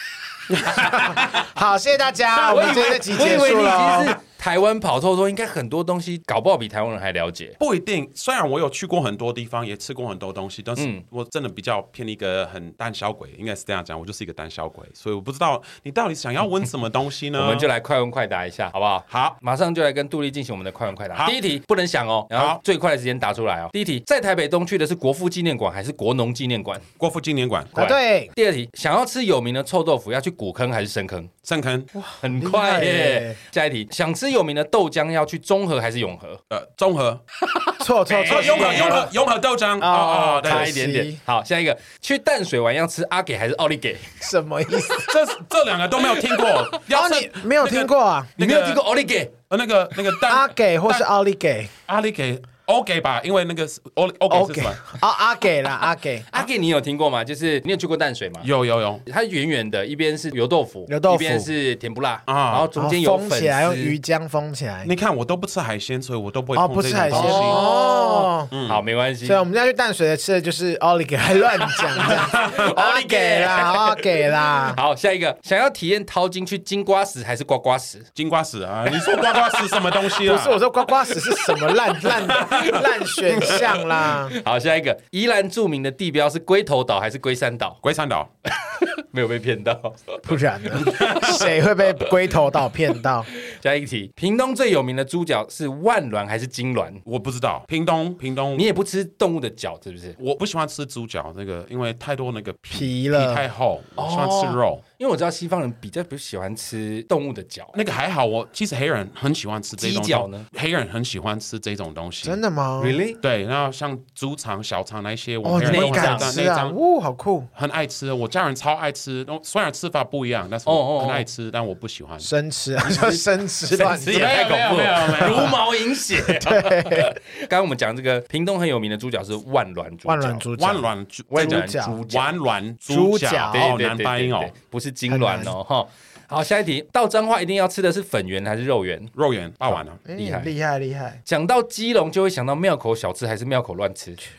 好，谢谢大家，我以们今天为这集我以结为束你了已经哦。是台湾跑透透，应该很多东西搞不好比台湾人还了解。不一定，虽然我有去过很多地方，也吃过很多东西，但嗯是我真的比较偏一个很胆小鬼，应该是这样讲，我就是一个胆小鬼，所以我不知道你到底想要问什么东西嗯呢？ 我们就来快问快答一下，好不好？好，马上就来跟杜丽进行我们的快问快答。好第一题不能想哦，然后好最快的时间答出来哦。第一题，在台北东区的是国父纪念馆还是国农纪念馆？国父纪念馆、啊，对，第二题，想要吃有名的臭豆腐，要去古坑还是深坑？深坑、哎很快厉害耶耶！下一题，想吃有名的豆浆，要去中和还是永和？呃，中和、错错错，哦，永和、谢谢永和、永和豆浆，哦哎哦哦，对差可一惜点点。好，下一个，去淡水玩要吃阿给还是奥利给？什么意思？这这两个都没有听 过，哦要，是你没有听过啊？你那没个有听过奥利给？啊呃那个那个蛋阿给或是蛋奥利给？阿里给 OK 吧，因为那个是 O OK 是什么？啊阿给啦，阿给，阿 K，你有听过吗？就是你有去过淡水吗？有有有，它圆圆的，一边是油豆腐，油豆腐一边是甜不辣，啊然后中间有哦封粉起来，用鱼丝。浆封起来。你看我都不吃海鲜，所以我都不会哦，碰不这是种海鲜东西哦。嗯好，没关系所以。我们要去淡水的吃的就是 o l i g 还乱讲这样，阿给啦，阿给啦，好，下一个，想要体验掏金去金瓜石还是刮刮石？金瓜石啊，你说瓜瓜石什么东西啊？不是我说刮刮石是什么烂烂烂选项啦？好，下一个，宜兰著名的地标是龟头岛还是龟山岛？ 龟山岛，没有被骗到。 不然呢？ 谁会被龟头岛骗到？下一题，屏东最有名的猪脚是万峦还是金峦？我不知道。屏东，屏东你，也不吃动物的脚是不是？我不喜欢吃猪脚那个，因为太多那个 皮皮了太厚，我喜欢吃肉。因为我知道西方人比较不喜欢吃动物的脚。那个还好，我其实黑人很喜欢吃这种鸡脚呢，黑人很喜欢吃这种东西。真的吗？ Really？对，然后像猪肠、小肠那些，我哦，们黑人你都们很敢爱吃吃内啊？脏呜，好酷！很爱吃，我家人超爱吃，虽然吃法不一样，但是哦哦哦我很爱吃，但我不喜欢。生吃 啊，说生吃乱这也吃 太恐怖没有没有了，没有茹毛饮血。 刚刚我们讲这个屏东很有名的猪脚是万峦猪脚，万峦猪脚弯，卵猪，万峦猪脚猪脚，弯卵猪猪脚脚，对哦，对难对发对音对哦，，不是金卵哦哈。好，下一题，到彰化一定要吃的是粉圆还是肉圆？肉圆啊霸完了，嗯厉害厉害厉害！讲到基隆就会想到庙口小吃还是庙口乱吃？